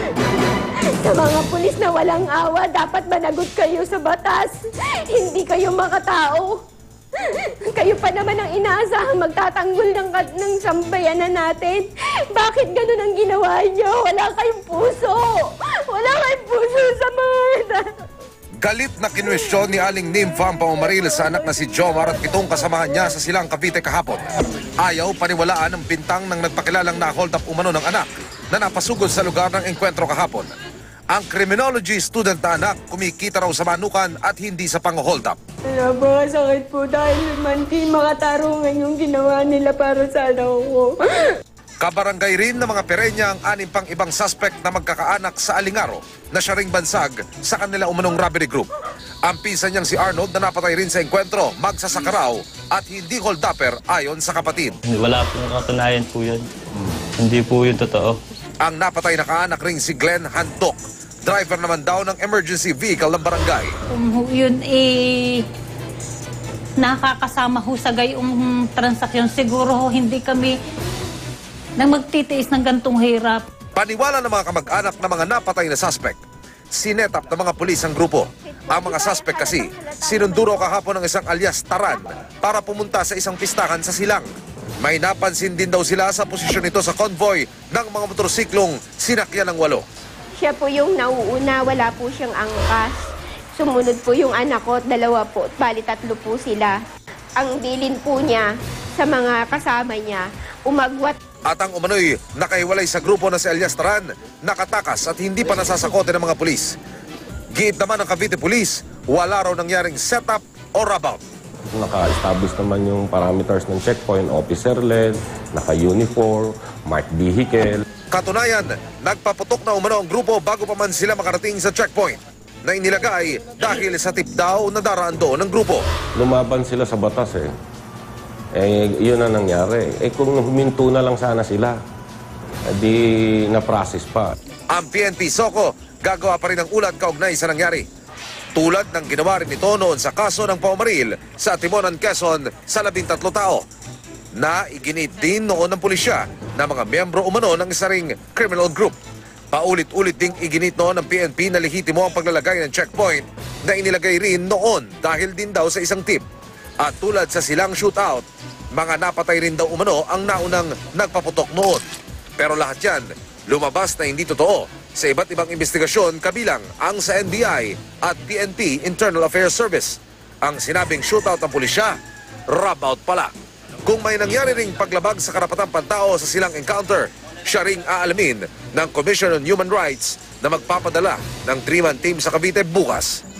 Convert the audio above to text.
Sa mga pulis na walang awa, dapat managot kayo sa batas. Hindi kayo makatao. Pa naman ang inaasahang magtatanggol ng, ng sambayanan natin. Bakit ganun ang ginawa niyo? Wala kayong puso. Wala kayong puso sa mga... Galit na kinwestiyon ni Aling Nympha ang pamamaril sa anak na si Jomar at pitong kasamahan niya sa silang Cavite kahapon. Ayaw paniwalaan ang bintang ng nagpakilalang na-hold up umano ng anak na napasugod sa lugar ng engkwentro kahapon. Ang criminology student na anak kumikita raw sa manukan at hindi sa pang-hold up. Napakasakit po dahil man di makatarungan yung ginawa nila para sa anak ko. Kabarangay rin ng mga perenya ang anim pang ibang suspect na magkakaanak sa Alingaro na siya ring bansag sa kanila umanong robbery group. Ang pinsan niyang si Arnold na napatay rin sa engkwentro, magsasakaraw at hindi hold-upper ayon sa kapatid. Wala pong katunayan po yun. Hindi po yun totoo. Ang napatay na kaanak ring si Glenn Handok. Driver naman daw ng emergency vehicle ng barangay. Ho yun eh nakakasama ho sa gayong transaksyon, siguro ho hindi kami nang magtitiis ng gantong hirap. Paniwala ng mga kamag-anak na mga napatay na suspect. Sinetap ng mga pulis ang grupo. Ang mga suspect kasi, sinunduro kahapon ng isang alias Taran para pumunta sa isang pistahan sa Silang. May napansin din daw sila sa posisyon nito sa convoy ng mga motorsiklong sinakyan ng walo. Siya po yung nauuna, wala po siyang angkas. Sumunod po yung anak ko, dalawa po, bali tatlo po sila. Ang bilin po niya sa mga kasama niya, umagwat At ang umano'y nakahiwalay sa grupo na si Elias Taran, nakatakas at hindi pa nasasakote ng mga pulis. Giit naman ng Cavite Police, wala raw nangyaring setup o rabout. Naka-establish naman yung parameters ng checkpoint, officer-led, naka-uniform, marked vehicle. Katunayan, nagpaputok na umano ang grupo bago pa man sila makarating sa checkpoint na inilagay dahil sa tip daw na daraan doon ng grupo. Lumaban sila sa batas eh. Eh, yun ang nangyari. Eh, kung huminto na lang sana sila, eh, di na-process pa. Ang PNP Soko gagawa pa rin ng ulat kaugnay sa nangyari. Tulad ng ginawa rin ito noon sa kaso ng pamamaril sa Timonan, Quezon sa labintatlo tao na iginit din noon ng pulisya na mga miyembro umano ng isa ring criminal group. Paulit-ulit ding iginit noon ng PNP na lehitimo ang paglalagay ng checkpoint na inilagay rin noon dahil din daw sa isang tip. At tulad sa silang shootout, mga napatay rin daw umano ang naunang nagpaputok noon. Pero lahat yan, lumabas na hindi totoo sa iba't ibang investigasyon kabilang ang sa NBI at PNP Internal Affairs Service. Ang sinabing shootout ng pulisya, rub out pala. Kung may nangyari ring paglabag sa karapatang pantao sa silang encounter, siya ring aalamin ng Commission on Human Rights na magpapadala ng three-man team sa Cavite bukas.